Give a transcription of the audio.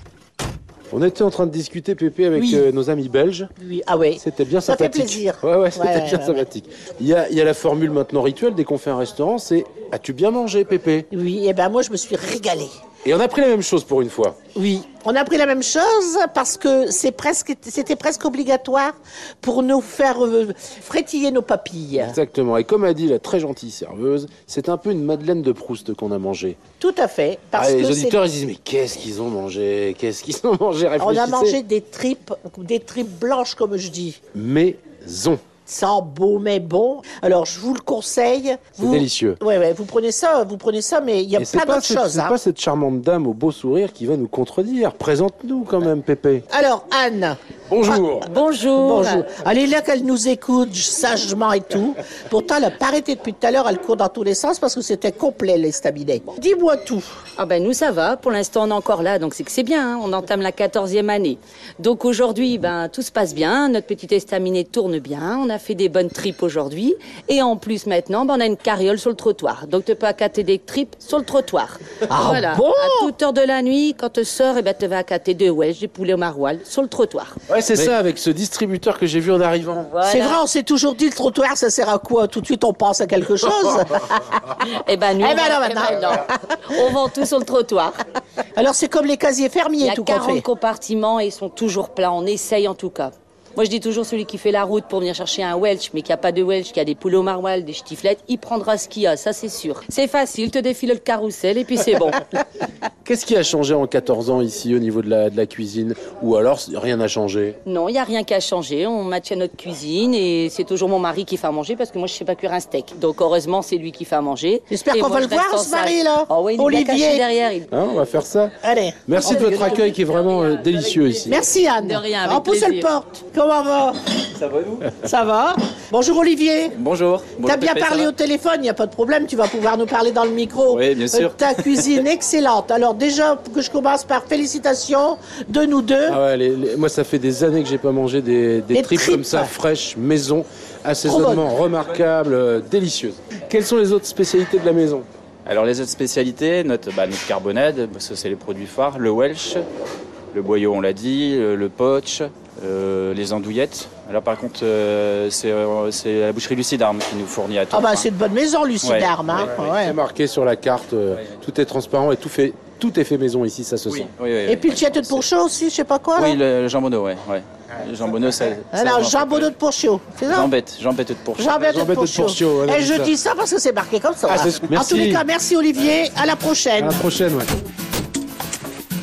On était en train de discuter, Pépé, avec Oui. euh, nos amis belges. Oui, Ah ouais. C'était bien Ça fait sympathique. plaisir. Ouais, ouais, c'était Ouais, bien ouais, sympathique. Il, y a, il y a la formule maintenant rituelle dès qu'on fait un restaurant, c'est « As-tu bien mangé, Pépé Oui, et ben moi je me suis régalée. ?» Et on a pris la même chose pour une fois. Oui, on a pris la même chose parce que c'est presque, c'était presque obligatoire pour nous faire euh, frétiller nos papilles. Exactement. Et comme a dit la très gentille serveuse, c'est un peu une Madeleine de Proust qu'on a mangée. Tout à fait, parce Ah, que les c'est- auditeurs, ils disent, mais qu'est-ce qu'ils ont mangé Qu'est-ce qu'ils ont mangé on Réfléchissez. a mangé des tripes, des tripes blanches comme je dis. Maison. sans beau mais bon. Alors je vous le conseille. Vous... délicieux. Ouais, ouais, vous prenez ça, vous prenez ça, mais il y a Et c'est plein pas, d'autres cette- choses. c'est hein. pas cette charmante dame au beau sourire qui va nous contredire. Présente-nous quand même, Pépé. Alors Anne, Ah, Bonjour. Bonjour. bonjour. Elle est là qu'elle nous écoute sagement et tout. Pourtant, elle a pas arrêté depuis tout à l'heure. Elle court dans tous les sens parce que c'était complet les stabinets. Dis-moi tout. Ah ben nous ça va, pour l'instant on est encore là, donc c'est que c'est bien, hein, on entame la 14e année. Donc aujourd'hui, ben tout se passe bien, notre petit estaminet tourne bien, on a fait des bonnes tripes aujourd'hui, et en plus maintenant, ben, on a une carriole sur le trottoir. Donc tu peux accater des tripes sur le trottoir. Ah voilà, bon à toute heure de la nuit, quand tu sors, et ben, tu vas accater deux wesh, des poulets au maroilles sur le trottoir. Ouais, c'est ça, avec ce distributeur que j'ai vu en arrivant. C'est vrai, on s'est toujours dit le trottoir, ça sert à quoi Tout de suite, on pense à quelque chose. Et ben nous, Eh ben, on- non, maintenant. eh ben, non. on vend tout sur le trottoir. Alors c'est comme les casiers fermiers, Il y a tout qu'on 40 fait. compartiments et ils sont toujours pleins. On essaye en tout cas. Moi, je dis toujours celui qui fait la route pour venir chercher un Welsh, mais qui a pas de Welsh, qui a des poules au maroilles, des ch'tiflettes, il prendra ce qu'il y a, ça c'est sûr. C'est facile, te défile le carrousel et puis c'est bon. Qu'est-ce qui a changé en 14 ans ici au niveau de la, de la cuisine Ou alors c- rien n'a changé non, il y a rien qu'à changer. On maintient notre cuisine et c'est toujours mon mari qui fait à manger parce que moi, je sais pas cuire un steak. Donc heureusement, c'est lui qui fait à manger. J'espère Et qu'on moi, va je le voir, reste en ce salle. mari-là. Ah ouais, il est bien caché Olivier. derrière. il- Hein, On va faire ça Allez. Merci de votre accueil qui est vraiment euh, délicieux ici. Merci Anne. De rien, avec On pousse le plaisir. porte. Comment va Ça va vous Ça va Bonjour Olivier. Bonjour. T'as Bonjour, bien Pépé, ça parlé va au téléphone, il n'y a pas de problème, tu vas pouvoir nous parler dans le micro. Euh, Oui, bien sûr. ta cuisine excellente. Alors déjà, pour que je commence par félicitations de nous deux. Ah ouais, les- les- moi, ça fait des années que j'ai pas mangé des, des Des tripes, tripes. comme ça, fraîches, maison, assaisonnement remarquable, euh, délicieuse. Quelles sont les autres spécialités de la maison Alors les autres spécialités, notre, bah, notre carbonade, parce que c'est les produits phares, le welsh, le boyau on l'a dit, le, le poach, euh, les andouillettes. Alors par contre, euh, c'est euh, c'est la boucherie Lucie d'Armes qui nous fournit à tout. Ah bah hein. c'est de bonne maison, Lucie Ouais, d'Armes. hein. Ouais. C'est marqué sur la carte, euh, tout est transparent et tout, fait, tout est fait maison ici, ça se Oui, sent. oui, oui, Et oui. puis le château de Pourchaud aussi, je sais pas quoi. là. Oui, le, le jambonneau, ouais, ouais. Le jambonneau, ça. ça Alors, mange Jean Bonneau de Pourchaud, c'est ça Jambette, jambette de Pourchette. Jean-Baptiste Jean-Baptiste Pourchaud. Pourchaud, ouais, Et je c'est ça. dis ça parce que c'est marqué comme ça. Ah, hein. c'est- en merci. tous les cas, merci Olivier, à la À prochaine. la prochaine, ouais.